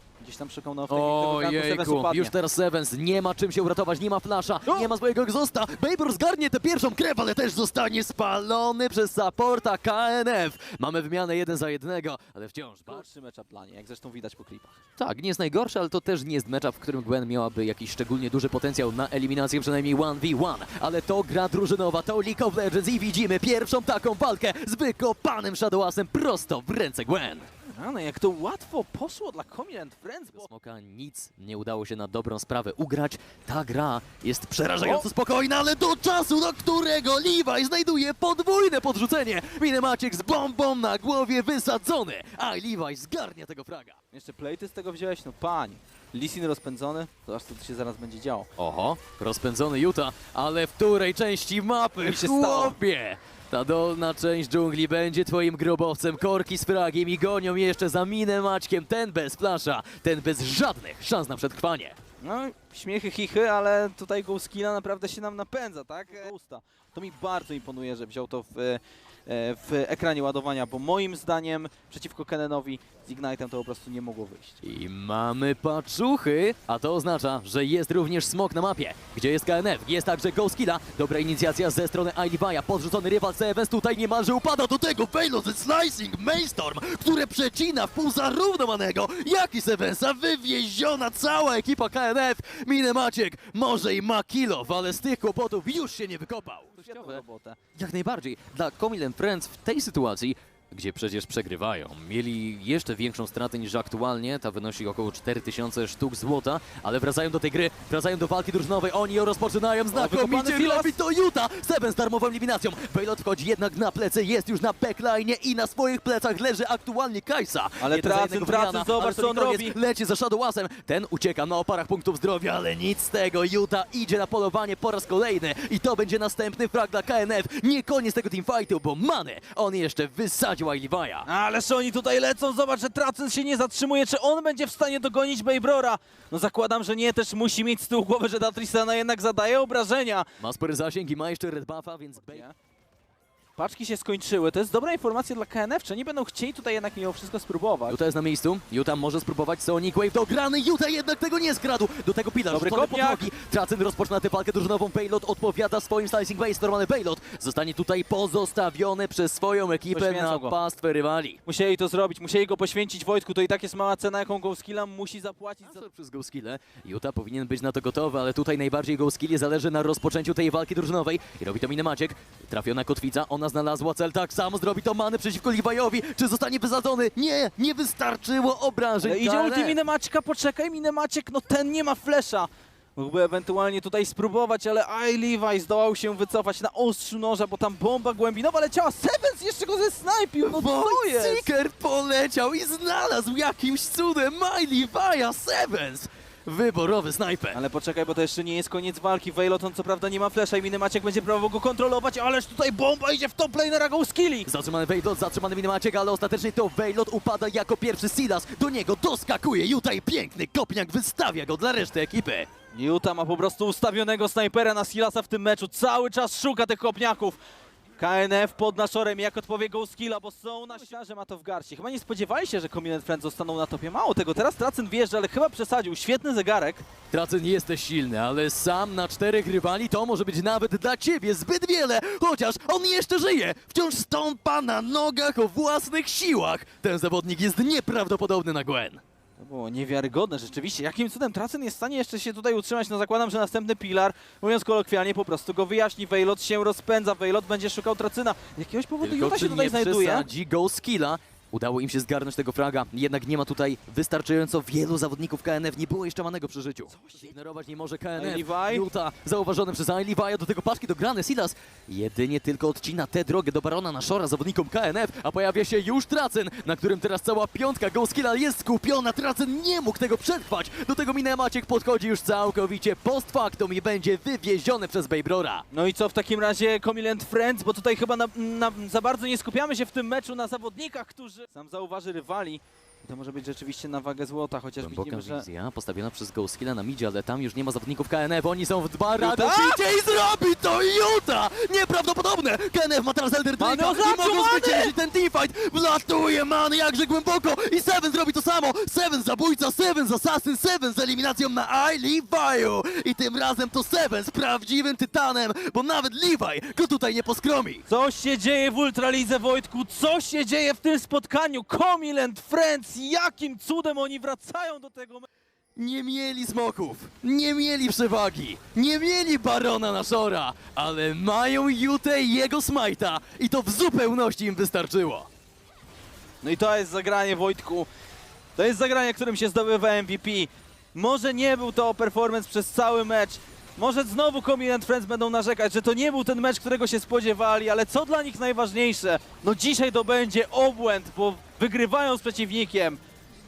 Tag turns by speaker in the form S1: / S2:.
S1: Gdzieś tam szukał na technikę,
S2: Ojejku, już teraz Sevens nie ma czym się uratować, nie ma flasza,
S1: No.
S2: nie ma swojego egzosta. Babor zgarnie tę pierwszą krew, ale też zostanie spalony przez supporta KNF. Mamy wymianę jeden za jednego, ale wciąż
S1: Gorszy mecz dla niej, jak zresztą widać po klipach.
S2: Tak, nie jest najgorszy, ale to też nie jest matchup, w którym Gwen miałaby jakiś szczególnie duży potencjał na eliminację, przynajmniej 1v1. Ale to gra drużynowa, to League of Legends i widzimy pierwszą taką walkę z wykopanym Shadowasem prosto w ręce Gwen.
S1: A no jak to łatwo poszło dla Common and Friends, bo...
S2: Smoka nic nie udało się na dobrą sprawę ugrać. Ta gra jest przerażająco spokojna, ale do czasu, do którego Levi znajduje podwójne podrzucenie. Minemaciek z bombą na głowie wysadzony, a Levi zgarnia tego fraga.
S1: Jeszcze plejty z tego wziąłeś? No pań. Lisin rozpędzony, to aż to się zaraz będzie działo.
S2: Oho, rozpędzony Utah, ale w której części mapy,
S1: Co się
S2: chłopie? Ta dolna część dżungli będzie twoim grobowcem, korki z fragiem i gonią jeszcze za minę Maćkiem, ten bez flasza, ten bez żadnych szans na przetrwanie.
S1: No, śmiechy, chichy, ale tutaj Ghoskilla naprawdę się nam napędza, tak? Ghosta. To mi bardzo imponuje, że wziął to w, e, w ekranie ładowania, bo moim zdaniem przeciwko Kenenowi z Ignite'em to po prostu nie mogło wyjść.
S2: I mamy paczuchy, a to oznacza, że jest również smok na mapie. Gdzie jest KNF? Jest także Ghoskilla. Dobra inicjacja ze strony Ailibaja. Podrzucony rywal Sevens tutaj niemalże upada do tego Velo ze Slicing Maelstorm, które przecina w pół zarówno Manego, jak i Sevensa. Wywieziona cała ekipa KNF. Minę Maciek, może i ma kilow, ale z tych kłopotów już się nie wykopał.
S1: Robotę.
S2: Jak najbardziej. Dla Comil Friends w tej sytuacji, gdzie przecież przegrywają, mieli jeszcze większą stratę niż aktualnie, ta wynosi około 4000 sztuk złota, ale wracają do tej gry, wracają do walki drużynowej, oni ją rozpoczynają. Znakomicie, robi to Utah, Seven z darmową eliminacją, Baylot wchodzi jednak na plecy, jest już na backline i na swoich plecach leży aktualnie Kajsa.
S1: Ale Tracyn,
S2: wymiana,
S1: zobacz, co on robi.
S2: Leci za Shadowasem, ten ucieka na oparach punktów zdrowia, ale nic z tego, Utah idzie na polowanie po raz kolejny i to będzie następny frag dla KNF, nie koniec tego teamfightu, bo Many, on jeszcze wysadził Ailivaja.
S1: Ależ oni tutaj lecą, zobacz, że Tracyn się nie zatrzymuje, czy on będzie w stanie dogonić Bejbrora? No zakładam, że nie, też musi mieć z tyłu głowy, że Datristana jednak zadaje obrażenia.
S2: Ma spory zasięg i ma jeszcze red buffa, więc Bale
S1: Paczki się skończyły, to jest dobra informacja dla KNF, czy oni będą chcieli tutaj jednak mimo wszystko spróbować?
S2: Utah jest na miejscu. Utah może spróbować Sonic Wave. Dograny Utah jednak tego nie skradł. Do tego Pilar
S1: Dobry
S2: rzucony pod
S1: kopniak.
S2: nogi. Tracyn rozpoczyna tę walkę drużynową. Baylot odpowiada swoim slicing base. Normalny Baylot zostanie tutaj pozostawiony przez swoją ekipę
S1: Poświęcą
S2: na
S1: go.
S2: pastwę rywali.
S1: Musieli to zrobić, musieli go poświęcić Wojtku, to i tak jest mała cena, jaką Ghoskilla musi zapłacić za...
S2: Przez Ghoskille. Utah powinien być na to gotowy, ale tutaj najbardziej Ghoskillie zależy na rozpoczęciu tej walki drużynowej. I robi to Minemaciek. Trafiona kotwica, ona znalazła cel. Tak samo zrobi to Many przeciwko Levi'owi. Czy zostanie wysadzony? Nie, nie wystarczyło obrażeń.
S1: Ale idzie ulti Minemaćka, poczekaj Minemaciek, no ten nie ma flesza. Mógłby ewentualnie tutaj spróbować, ale I Levi zdołał się wycofać na ostrzu noża, bo tam bomba głębinowa leciała. Sevens jeszcze go zesnajpił, no co jest?
S2: Seeker poleciał i znalazł jakimś cudem Miley Via Sevens. Wyborowy snajper.
S1: Ale poczekaj, bo to jeszcze nie jest koniec walki. Vejloton co prawda nie ma flesza i Minemaciek będzie próbował go kontrolować, ależ tutaj bomba idzie w top lanera Ghoskilli.
S2: Zatrzymany Veilot, zatrzymany Minemaciek, ale ostatecznie to Veilot upada jako pierwszy Silas. Do niego doskakuje Utah i piękny kopniak wystawia go dla reszty ekipy.
S1: Utah ma po prostu ustawionego snajpera na Silasa w tym meczu. Cały czas szuka tych kopniaków. KNF pod naszorem, jak odpowie Ghoskilla, bo są na że ma to w garści. Chyba nie spodziewali się, że Combined Friends zostaną na topie. Mało tego, teraz Tracyn wjeżdża, ale chyba przesadził. Świetny zegarek.
S2: Tracen jesteś silny, ale sam na czterech rywali to może być nawet dla ciebie zbyt wiele, chociaż on jeszcze żyje, wciąż stąpa na nogach o własnych siłach. Ten zawodnik jest nieprawdopodobny na Gwen.
S1: To było niewiarygodne rzeczywiście. Jakim cudem Tracyn jest w stanie jeszcze się tutaj utrzymać? No zakładam, że następny pilar, mówiąc kolokwialnie, po prostu go wyjaśni. Vejlot się rozpędza, Vejlot będzie szukał Tracyna. Z jakiegoś powodu
S2: Tylko
S1: Utah się tutaj
S2: nie
S1: znajduje.
S2: przesadzi go skilla. Udało im się zgarnąć tego fraga, jednak nie ma tutaj wystarczająco wielu zawodników KNF, nie było jeszcze manego przy życiu. Zignorować nie może KNF. Utah zauważony przez Levi'a, do tego paczki dograne Silas. Jedynie tylko odcina tę drogę do Barona na Shora zawodnikom KNF, a pojawia się już Tracen, na którym teraz cała piątka Go Skilla jest skupiona. Tracen nie mógł tego przetrwać. Do tego Minemaciek podchodzi już całkowicie post factum i będzie wywieziony przez Bejbrora.
S1: No i co w takim razie Comilent Friends, bo tutaj chyba na, na, za bardzo nie skupiamy się w tym meczu na zawodnikach, którzy sam zauważy rywali. I to może być rzeczywiście na wagę złota, chociaż
S2: Głęboka
S1: widzimy, że...
S2: wizja postawiona przez Ghoskilla na midzie, ale tam już nie ma zawodników KNF, oni są w dwa rady
S1: Utah?
S2: i zrobi to Utah! Nieprawdopodobne! KNF ma teraz Elder Drake'a i mogą zwyciężyć teamfight, wlatuje man jakże głęboko i Seven zrobi to samo. Seven zabójca, Seven z Assassin, Seven z eliminacją na I Levi'u. I tym razem to Seven z prawdziwym tytanem, bo nawet Levi go tutaj nie poskromi.
S1: Co się dzieje w Ultralidze, Wojtku? Co się dzieje w tym spotkaniu? Komil and Friends, jakim cudem oni wracają do tego?
S2: Nie mieli smoków, nie mieli przewagi, nie mieli Barona na Shora, ale mają Jutę i jego Smite'a i to w zupełności im wystarczyło.
S1: No i to jest zagranie, Wojtku. To jest zagranie, którym się zdobywa MVP. Może nie był to performance przez cały mecz. Może znowu Komil and Friends będą narzekać, że to nie był ten mecz, którego się spodziewali, ale co dla nich najważniejsze? No dzisiaj to będzie obłęd, bo wygrywają z przeciwnikiem,